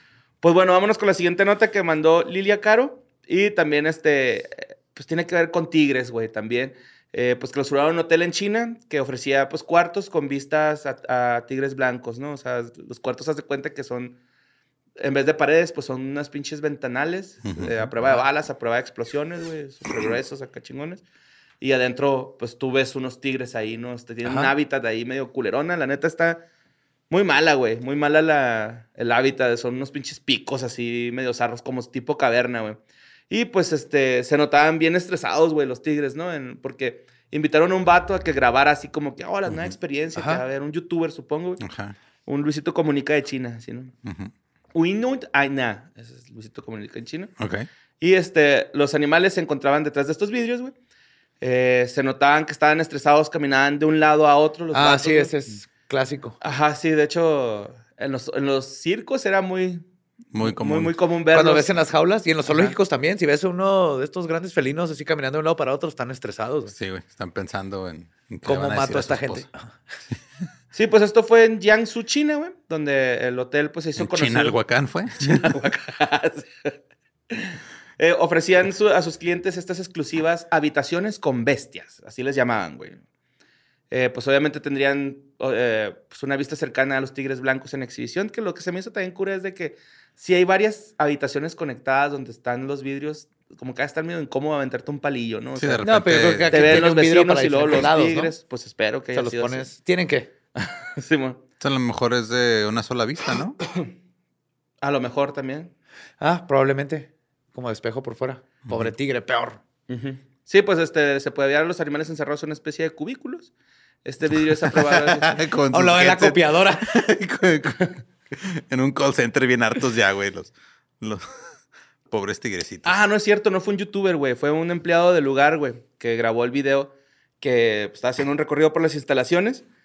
Pues bueno, vámonos con la siguiente nota que mandó Lilia Caro. Y también, este, pues tiene que ver con tigres, güey, también. Eh, pues clausuraron un hotel en China que ofrecía, pues, cuartos con vistas a, a tigres blancos, ¿no? O sea, los cuartos, haz de cuenta que son, en vez de paredes, pues son unas pinches ventanales eh, a prueba de balas, a prueba de explosiones, güey, súper gruesos, acá chingones. Y adentro, pues tú ves unos tigres ahí, ¿no? Este, tienen un hábitat ahí medio culerona. La neta está muy mala, güey. Muy mala la, el hábitat. Son unos pinches picos así, medio zarros, como tipo caverna, güey. Y pues, este, se notaban bien estresados, güey, los tigres, ¿no? En- porque invitaron a un vato a que grabara así como que, oh, la nueva experiencia. Que, Ajá. a ver, un youtuber, supongo, güey. Ajá. Un Luisito Comunica de China, así, ¿no? ujú. Uinut Aina. Ese es Luisito Comunica en China. Ok. Y este, los animales se encontraban detrás de estos vidrios, güey. Eh, se notaban que estaban estresados, caminaban de un lado a otro. Los Ah, vatos, sí, ese es clásico. Ajá, sí, de hecho, en los, en los circos era muy, Muy común. muy, muy común verlos. Cuando ves en las jaulas y en los Ajá. zoológicos también, si ves uno de estos grandes felinos así caminando de un lado para otro, están estresados. güey. Sí, güey. Están pensando en, en ¿Cómo van a mato decir a esta su gente? Sí, pues esto fue en Jiangsu, China, güey, donde el hotel pues se hizo En conocido. Chinalhuacán fue. Eh, ofrecían su- a sus clientes estas exclusivas habitaciones con bestias, así les llamaban, güey. Eh, pues obviamente tendrían eh, pues, una vista cercana a los tigres blancos en exhibición, que lo que se me hizo también cura es de que si hay varias habitaciones conectadas donde están los vidrios, como que va a estar medio incómodo aventarte un palillo, ¿no? O Sí, sea, de No, pero yo creo que aquí te ven los vecinos para y luego los tigres, pues espero que Se los sido así. pones. ¿Tienen qué? Simón. A lo mejor es de una sola vista, ¿no? A lo mejor también. Ah, probablemente. Como de espejo por fuera. Pobre tigre, peor. Sí, pues este, se puede ver a los animales encerrados en una especie de cubículos. Este vidrio es aprobado. Con O lo de la copiadora. En un call center bien hartos ya, güey. Los, los pobres tigrecitos. ah, no es cierto, no fue un youtuber, güey. Fue un empleado del lugar, güey, que grabó el video que pues, estaba haciendo un recorrido por las instalaciones.